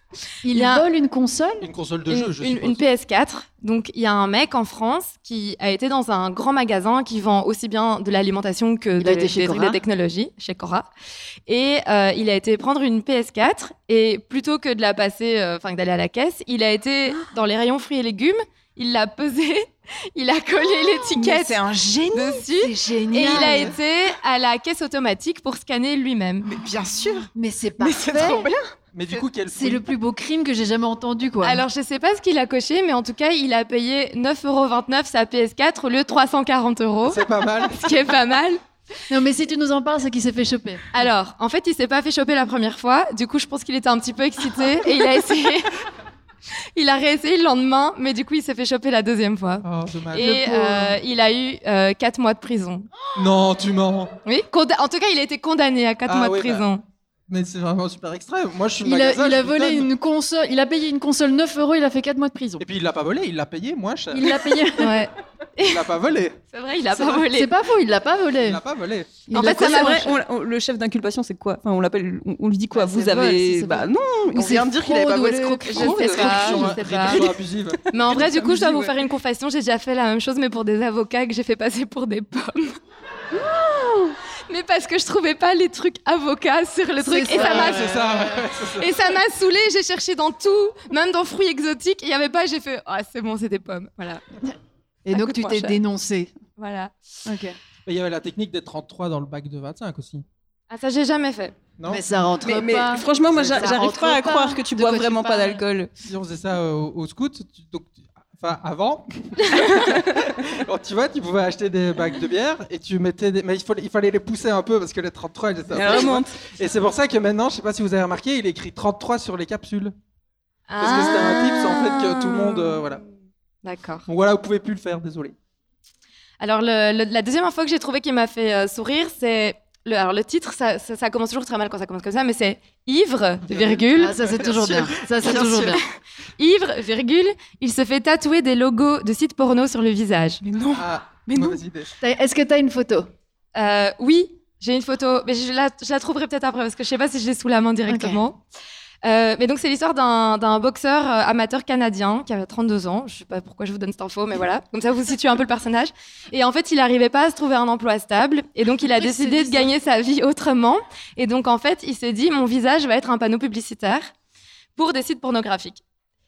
Il y a- vole une console Une console de une, jeu, je une- suppose. une PS4. Donc, il y a un mec en France qui a été dans un grand magasin qui vend aussi bien de l'alimentation que Il a des, été chez des trucs Cora. de technologie, chez Cora. Et euh, il a été prendre une PS4 et plutôt que de la passer, euh, enfin que d'aller à la caisse, il a Ah. été dans les rayons fruits et légumes, il l'a pesé, il a collé Oh, l'étiquette C'est un génie. dessus. C'est génial. Et il a été à la caisse automatique pour scanner lui-même. Mais bien sûr. Mais c'est Mais c'est parfait. trop bien. Mais du coup, quel C'est le plus beau crime que j'ai jamais entendu, quoi. Alors, je sais pas ce qu'il a coché, mais en tout cas, il a payé 9,29€ sa PS4 au lieu de 340 euros, C'est pas mal. ce qui est pas mal. Non, mais si tu nous en parles, c'est qu'il s'est fait choper. Alors, en fait, il s'est pas fait choper la première fois. Du coup, je pense qu'il était un petit peu excité et il a essayé. il a réessayé le lendemain, mais du coup, il s'est fait choper la deuxième fois. Oh, dommage. Et pauvre. euh, il a eu 4 mois de prison. Non, tu mens. Oui, conda- en tout cas, il a été condamné à 4 Ah mois oui, de prison. Mais c'est vraiment super extrême. Moi, je suis le Il a, magasin, il a je volé donne. une console, il a payé une console 9 euros, il a fait 4 mois de prison. Et puis, il l'a pas volé, il l'a payé, moi, cher. Il l'a payé. Ouais. Il l'a pas volé. C'est vrai, il a C'est pas vrai. volé. C'est pas faux, il l'a pas Il volé. l'a pas volé. Il en l'a fait, ça, volé. c'est vrai. on- on- le chef d'inculpation, c'est quoi Enfin, on l'appelle. On, on lui dit quoi Ah, c'est Vous vol, si avez. c'est bah vol. non. On c'est vient de dire qu'il avait pas fraude volé ou escroquerie. Je sais pas, Réduction, je sais pas. réduction abusive. Mais en vrai, du coup, je dois Samedi, vous ouais. faire une confession. J'ai déjà fait la même chose, mais pour des avocats que j'ai fait passer pour des pommes. Oh mais parce que je trouvais pas les trucs avocats sur le truc. C'est Et ça ça, m'a Ouais, c'est ça, ouais, ouais, c'est ça. Et ça m'a saoulé, j'ai cherché dans tout, même dans fruits exotiques, il n'y avait pas, j'ai fait ah c'est bon, c'est des pommes. Voilà. Et Ça donc coûte tu moins t'es cher. dénoncé. Voilà. Ok. Mais il y avait la technique d'être 33 dans le bac de 25 aussi. Ah ça j'ai jamais fait. Non Mais ça rentre Mais, mais pas. franchement, moi, Ça j'a- j'arrive rentre pas à pas. croire que tu De bois quoi tu vraiment pas parles d'alcool. Si on faisait ça euh, au, au scout, tu- donc, tu- enfin avant, alors, tu vois, tu pouvais acheter des bacs de bière et tu mettais des. Mais il, faut- il fallait les pousser un peu parce que les 33, elles étaient un peu- Elle remonte. Et c'est pour ça que maintenant, je sais pas si vous avez remarqué, il écrit 33 sur les capsules. Parce que c'était un tips en fait que tout le monde. euh, voilà. Ah. D'accord. Donc voilà, vous pouvez plus le faire, désolé. Alors le- le- la deuxième info que j'ai trouvée qui m'a fait euh, sourire, c'est le, alors le titre, ça, ça- ça commence toujours très mal quand ça commence comme ça, mais c'est ivre, virgule, Ah, ça c'est toujours sûr. bien. Ça c'est Bien toujours sûr. bien. ivre, virgule, il se fait tatouer des logos de sites porno sur le visage. Mais non. Ah, Mais non. mauvaise idée. T'as- Est-ce que t'as une photo Euh, oui, j'ai une photo, mais je la, je la trouverai peut-être après parce que je sais pas si je l'ai sous la main directement. Euh, mais donc c'est l'histoire d'un d'un boxeur euh, amateur canadien qui avait 32 ans. Je sais pas pourquoi je vous donne cette info, mais voilà. Comme ça vous situez un peu le personnage. Et en fait, il n'arrivait pas à se trouver un emploi stable, et donc il a Oui, c'est décidé de bizarre. gagner sa vie autrement. Et donc en fait, il s'est dit mon visage va être un panneau publicitaire pour des sites pornographiques.